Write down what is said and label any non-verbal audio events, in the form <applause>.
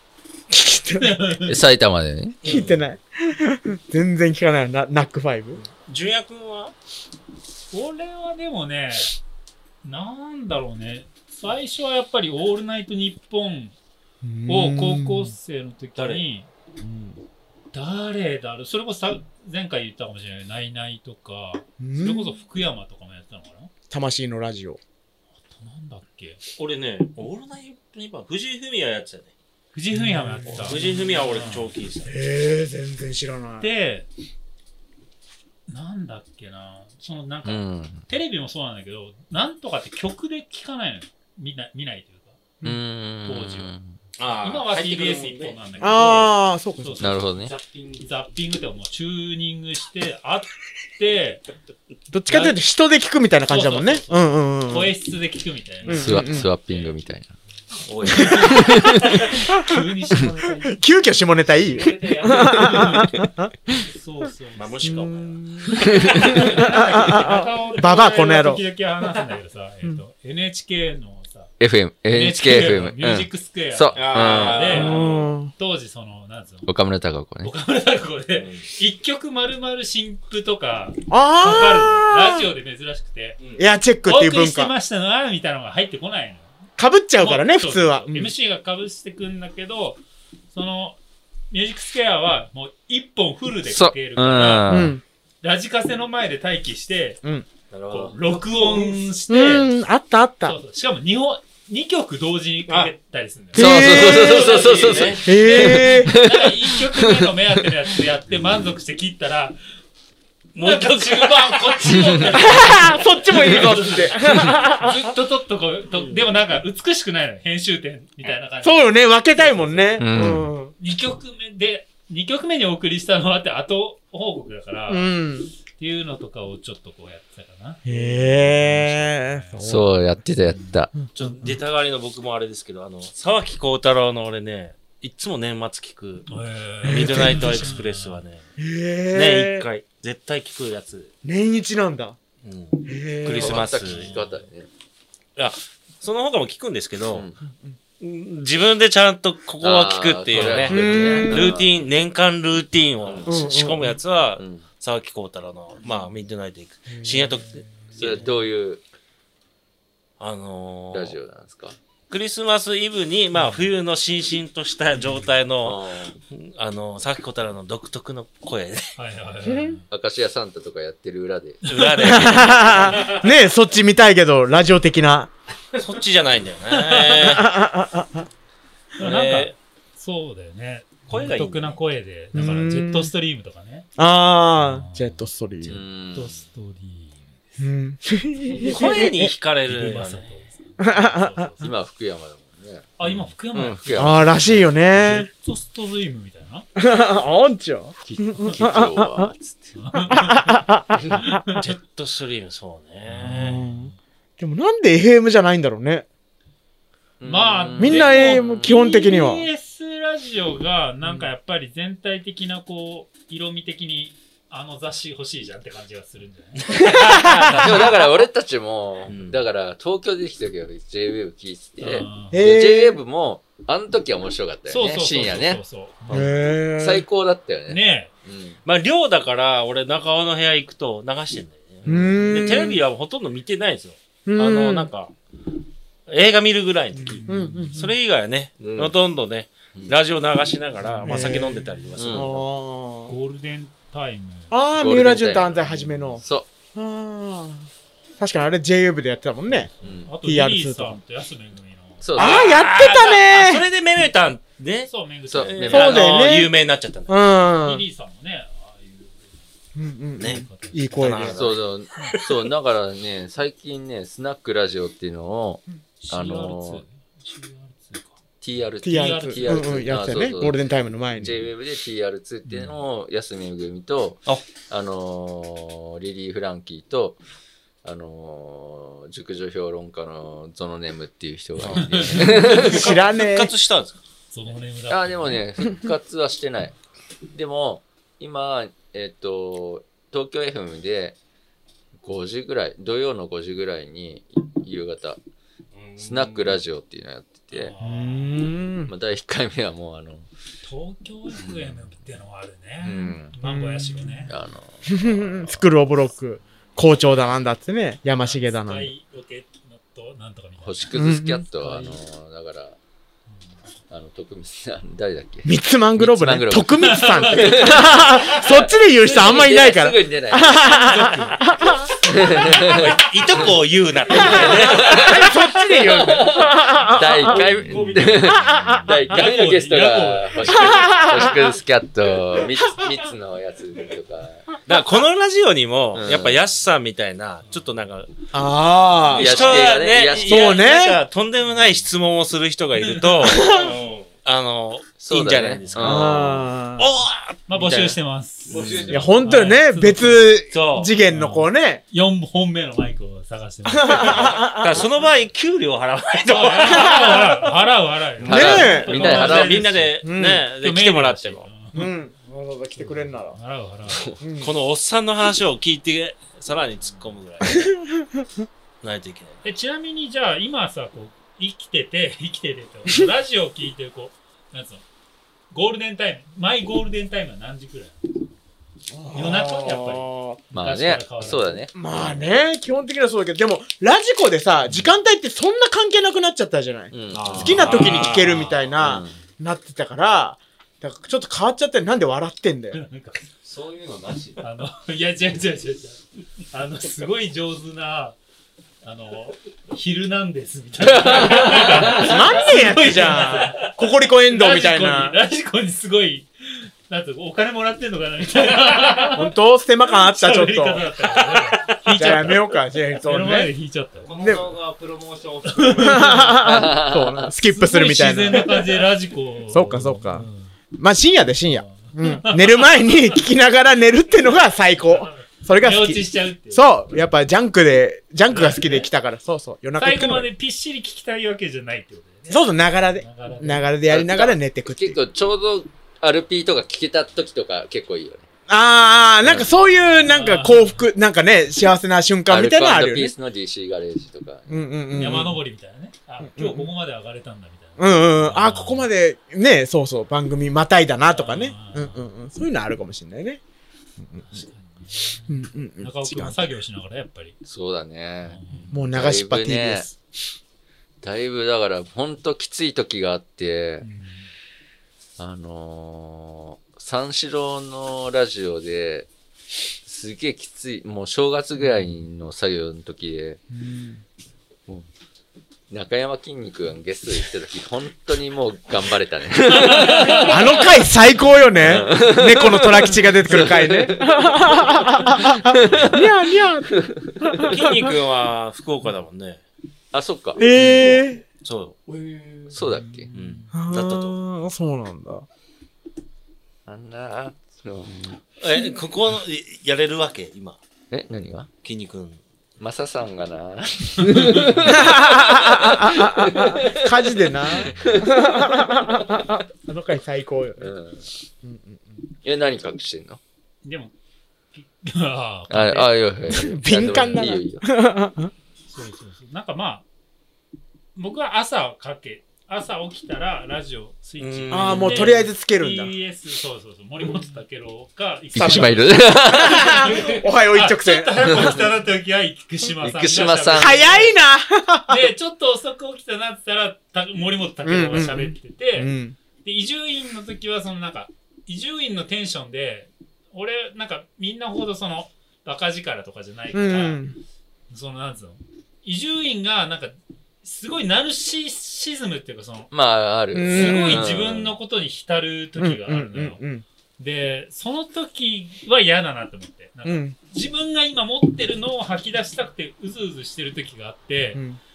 聞いてない。埼玉でね。聞いてない。全然聞かないな、ナックファイブ。純也くんはこれはでもね、なんだろうね、最初はやっぱり「オールナイトニッポン」を高校生の時に、誰だろう、それこそさ前回言ったかもしれない、ナイナイとか、うんそれこそ福山とかもやってたのかな魂のラジオ。なんだっけ俺ね、オールナイトニッポン、藤井フミヤやってたよね。藤井フミヤもやってた。藤井フミヤは俺超聞いてた。ええー、全然知らない。で、なんだっけな、そのなんうか、ん。テレビもそうなんだけど、なんとかって曲で聞かないのよ。見ない、見ないというか。うん。当時はあー今は入ってくる TBS もんね一本なんだけど、ああ、そうかそそううそうなるほどね。ザッピング。ザッピングってもうチューニングして、あって、か。どっちかというと人で聞くみたいな感じだもんね。そううんうんうん。声質で聞くみたいな。うんスワスワッピングみたいおい急に下ネタに急遽下ネタいいよ。そうそう。まあもしかお前はババアこの野郎時々話すんだけど <laughs> さ、えっと、NHK のさ、な。FM、NHKFM。ミュージうックスクエん。ア。そう。あでーあうのん当時その、なんつうの <laughs> うん。岡村孝子ね。岡村太鼓で、一曲まるまる新譜とか、かかるのラあジあオで珍しくて、いや、チェックっおていう送り文して化。ましたのは、みたいなのが入ってこないの。かぶっちゃうからね、そ普う通は。そううん MC がかぶしてくんだけど、その、ミュージックスクエアは、もう一本フルでそかう。けるうから、うんん。。ラジカセの前で待機して、なるこほどう録音して、うん、あったあっそたう。そうしかも日本、2曲同時にかけたりするんだよ。そうそうそうそうそうそうそう。ねええ。だから1曲目の目当てのやつやって満足して切ったら、もう一曲中盤こっちもってあ、 <laughs> そっちもいるぞって。ずっと撮っとこうと、でもなんか美しくないのよ編集点みたいな感じ。そうよね、分けたいもんね。ううんん。 2曲目で、2曲目にお送りしたのはって後報告だから、うっん。ていうのとかをちょっとこうやってたか <laughs> な。へえ。そう、やってた、やってた。ちょっと出たがりの僕もあれですけどあの沢木幸太郎の俺ねいっつも年末聞くミッドナイトエクスプレスはね年へえ一。回絶対聞くやつ年一なんだ。うんへクリスえ。マス聞き方ねその他も聞くんですけどうん自分でちゃんとここは聞くっていうあーこねれは聞くねルーティン年間ルーティンをうん仕込むやつはうん沢木幸太郎のまあミッドナイトエク深夜特それはどういうあのーラジオなんですかクリスマスイブに、まあ、冬のしんしんとした状態の、ああの、さきこたらの独特の声ね、はいはいはい。ー明石家サンタとかやってる裏で。裏で、ねえ、そっち見たいけど、ラジオ的な。そっちじゃないんだよね。なんか、ねそうだよね。声がいい独特な声で、だからジェットストリームとかね。ああ、ジェットストリうージんェットストリム。声に惹かれーム。るよ今ね。そうそう今、福山だもんね。あ、今福山うやん、って福る山。ああ、らしいよジェね。 <laughs> ットストリームみたいな。あんちゃん。きききは、つって。ジェットストリーム、そうね。でもなんで FM じゃないんだろうね。まあうみんなでも AM、基本的には。 TBS ラジオがなんかやっぱり全体的なこう色味的にあの雑誌欲しいじゃんって感じがするんじゃない <laughs> でもだから俺たちも、うんだから東京で来た時は JWAVE 聞いてて、うんへえ。 JWAVE も、あの時は面白かったよそうそうね、そう深夜ね。そうそうへ最え。高だったよね。ねうんまあ、寮だから、俺、中尾の部屋行くと流してんだようね。ーん。で、テレビはほとんど見てないんですよ。ああの、なんか、映画見るぐらいの時。うんうん。それ以外はね、うんほとんどねう、んラジオ流しながら、まあ、酒飲んでたりとかするあんだえけど。ーゴールデンタイムあー、ゴ三ールデン浦淳と安西はじめの。そあー確かにあれ JUB でやってたもんね。う。うんあと PR2 リーさんと安めぐみのそうあー、やってそれでめめたんね。そうめぐみそうさんめぐみそうだよねあの有名になっちゃったんだ。たねリーさんもねああいううん。うんうん。ね。方いい声で。あそうそう。そう、だからね、最近ね、スナックラジオっていうのを、あの CR2 か TR2。 TR2。うんうん、やってたね。ゴールデンタイムの前に。 JWAVE で TR2 っていうのを、安めぐみと、ああのーリリー・フランキーと、あのー熟女評論家のゾノネムっていう人がいて、知らねえ復。活したんですかそのネームだあーでも <laughs> ね、復活はしてない。でも、今、えっ、と、東京 FM で5時ぐらい、土曜の5時ぐらいに、夕方、スナックラジオっていうのやってて、うーああん。まあ、第1回目はもうあの、東京 FM ってのはあるねうん、マンゴーヤシゴねあの、スクールオブロック、校長だなんだってね。山重だなんスだカ。イロケットなんとかみたいな。星屑スキャットは、あの、だから、あの、徳光、あの誰だっけミッツマングローブミッツマングね。ローブ徳光さんって。 <laughs> そっちで言う人あんまいない <laughs> からす。ぐに <laughs> 出ない。いとこを言うなって。そっちで言うんだよ。第1回目、第一回目のゲストが、星屑星屑スキャット、3つのやつとか、からこのラジオにもうん、やっぱヤシさんみたいな、ちょっとなんか、あいや人がいねや、いやそうねなんかとんでもない質問をする人がいると、あの、いいんじゃないですあ。か。ああ。おー <laughs> まあ募集してます。募集してますいや、本当よね、別そう次元のこうね。 4本目のマイクを探してます。そうねだからその場合、給料払わないと。払う、払う、払う。ねえみんなで払払うおみんなで、うんね、で来てもらっても。ううん。わざわざ来てくれんならん。払う、払う。うんこのおっさんの話を聞いて、さらに突っ込むぐらい。ないといけない。え、ちなみにじゃあ今さ、こう、生きてて、 <laughs> 生きててと、ラジオ聞いてるこう、なんつうの、ゴールデンタイム、マイゴールデンタイムは何時くらい <laughs> 夜中やっぱりま確かに変わら、あねないそうだね。まあね、基本的にはそうだけど、でも、ラジコでさ、時間帯ってそんな関係なくなっちゃったじゃない、うん。好きな時に聞けるみたいうんな、なってたから、だからちょっと変わっちゃって、なんで笑ってん <laughs> だよ。なんか、そういうのなし。あの、いや、違う違う違う違う。あの、すごい上手な、あの、昼なんですみたいな。つまんねえやつじゃん。ココリコエンドウみたいな。ラジコにラジコにすごい、なんていうのお金もらってんのかなみたいな。 <laughs> 本当ステマ感あった、ちょっと。喋り方だったからね。引いじちゃあゃやっめようか、じゃあ、た。そ目うの前ね。で引いちゃったよ。この動画はプロモーションを含む。 <laughs> そうなスキップするみたいすごいな自。然な感じでラジコを。そうか、そうかん。まあ、深夜で深夜。 <laughs> うん。寝る前に聞きながら寝るってのが最高。それが寝好落ちき。しちゃうっていう。そう、やっぱジャンクで、ジャンクが好きで来たから、そうそう、夜中最行く後のまがでぴっしり聞きたいわけじゃないってことだよね。そうそう、ながらで。ながらでやりながら寝てくってい結う。構ちょうど RP とか聞けた時とか結構いいよね。あー、なんかそういう、なんか幸福、なんかね、幸せな瞬間みたいなのあアルるよコピーね。スの DC ガレージとか。うんうんうん。山登りみたいなね。あ、今日ここまで上がれたんだみたいな。うんうん。あー、ここまで、ね、そうそう、番組またいだなとかね。ううんんうんうん。そういうのあるかもしれないね。うんうんうん。中尾君も作業しながらやっぱり。そうだね。もう流しっぱ TV です。だいぶだから、ほんときつい時があって、あのー、三四郎のラジオで、すげえきつい、もう正月ぐらいの作業の時で、もう中山筋肉がゲストで来た時、本当にもう頑張 <laughs> れたね。あの回最高よね。猫の虎吉が出てくる回ね。にゃーにゃー。筋肉は福岡だもんね。あ、そっか。えそそうだっけう。うん。ー。だっあたと。ーそうなんだ。あんな、のえ、ここの、いやれるわけ今。え、何が筋肉の。マサさんがな、 <laughs> 火事 <laughs> でな。あの回最高よね。うん。え、何隠してんのでも、ピ <laughs> ああ、あ、あ、いやいやいや。敏感だななんでもいいよいいよそうそうそう。なんかまあ、僕は朝かけ、朝起きたらラジオスイッチう入んれて。ああ、もうとりあえずつけるんだ。 BS、そうそうそう、森本武郎か、生島いる。 <laughs> <laughs> おはよう一直線あちょっと。早く起きたなって時は生島さんが。生島さん早いな。 <laughs> で、ちょっと遅く起きたなって言ったら、た森本武郎が喋ってて、ん。で、伊集院の時は、そのなんか、伊集院のテンションで、俺、なんか、みんなほどその、バカ力とかじゃないかうら、ん。その、なんつうの、伊集院が、なんか、すごいナルシシズムっていうか、その、まあ、ある。うんすごい自分のことに浸る時があるのよ。ん。で、その時は嫌だなと思って。なんかうん。自分が今持ってるのを吐き出したくてうずうずしてる時があって、うん